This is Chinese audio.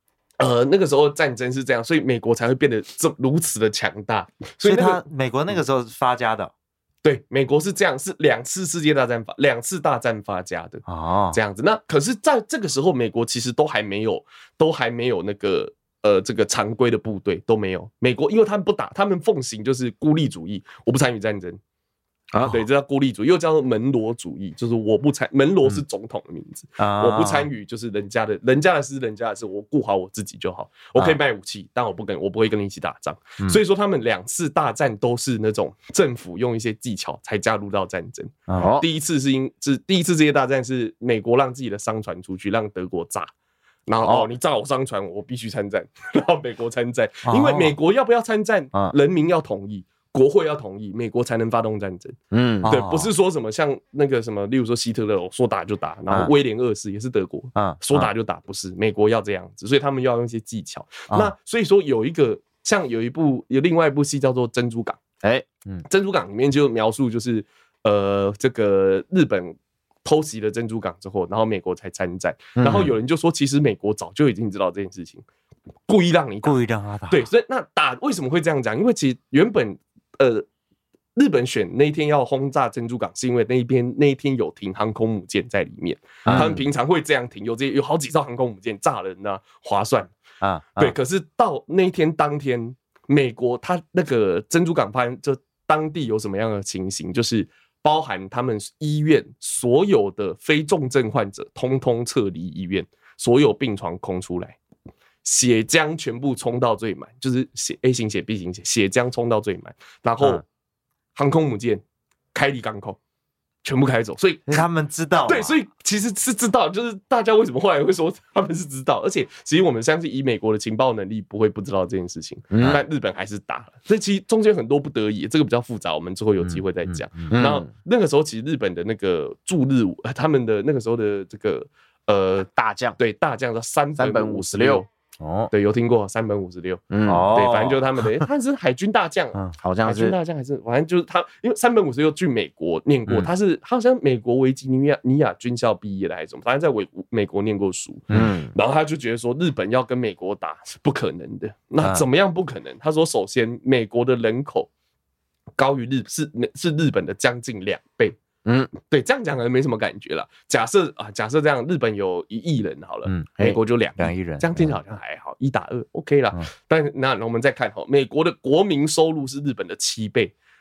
呃，那个时候战争是这样，所以美国才会变得这如此的强大。所所以以那个他美国那个时候是发家的对，美国是这样，是两次世界大战发两次大战发家的哦，这样子。那可是在这个时候，美国其实都还没有，都还没有那个。呃，这个常规的部队都没有。美国，因为他们不打，他们奉行就是孤立主义，我不参与战争啊哦对，这叫孤立主义，又叫做门罗主义，就是我不参，门罗是总统的名字，嗯啊我不参与，就是人家的，人家的事，人家的事，我顾好我自己就好。我可以啊卖武器，但我不跟，我不会跟你一起打仗。嗯所以说，他们两次大战都是那种政府用一些技巧才加入到战争。哦，第一次是因是第一次世界大战是美国让自己的商船出去，让德国炸。然后哦，你炸我商船，我必须参战。然后美国参战，哦因为美国要不要参战啊，人民要同意，国会要同意，美国才能发动战争。嗯哦对，不是说什么像那个什么，例如说希特勒哦说打就打，然啊后威廉二世也是德国，啊说打就打，不是美国要这样子，所以他们要用一些技巧。啊那所以说有一个像有一部有另外一部戏叫做《珍珠港》，哎， 《珍珠港》里面就描述就是呃这个日本偷袭了珍珠港之后，然后美国才参战，嗯嗯然后有人就说其实美国早就已经知道这件事情，故意让你打故意让啊他打，对，所以那打为什么会这样讲？因为其实原本呃，日本选那一天要轰炸珍珠港，是因为那一边那一天有停航空母舰在里面，嗯他们平常会这样停，有这有好几艘航空母舰炸人啊，划算。啊，啊对，，可是到那一天当天，美国它那个珍珠港畔就当地有什么样的情形，就是。包含他们医院所有的非重症患者，通通撤离医院，所有病床空出来，血浆全部冲到最满，就是血 A 型血、B 型血，血浆冲到最满，然后嗯航空母舰开离港口，全部开走，所以因为他们知 道嘛，对，所以其实是知道，就是大家为什么后来会说他们是知道，而且其实我们相信以美国的情报能力不会不知道这件事情，嗯但日本还是打了，所以其实中间很多不得已，这个比较复杂，我们之后有机会再讲。嗯嗯嗯然后那个时候其实日本的那个驻日武，呃他们的那个时候的这个呃大将，对大将叫三三本五五十十六六，哦对，有听过三本五十六，嗯，哦，对，反正就是他们的，诶他是海军大将啊，嗯好海像军是，大将还是反正就是他，因为三本五十六去美国念过，嗯他是他好像美国维吉尼亚尼亚军校毕业的还是什么，反正在美美国念过书。嗯然后他就觉得说，日本要跟美国打是不可能的。那啊嗯怎么样不可能？他说，首先美国的人口高于日是是日本的将近两倍。嗯，对，这样讲可能没什么感觉了。假设啊，假设这样，日本有一亿人好了，嗯呃美哎国就两两亿人这样听起来好像还好，一打二 OK 啦。嗯但那我们再看哈，美国的国民收入是日本的七倍。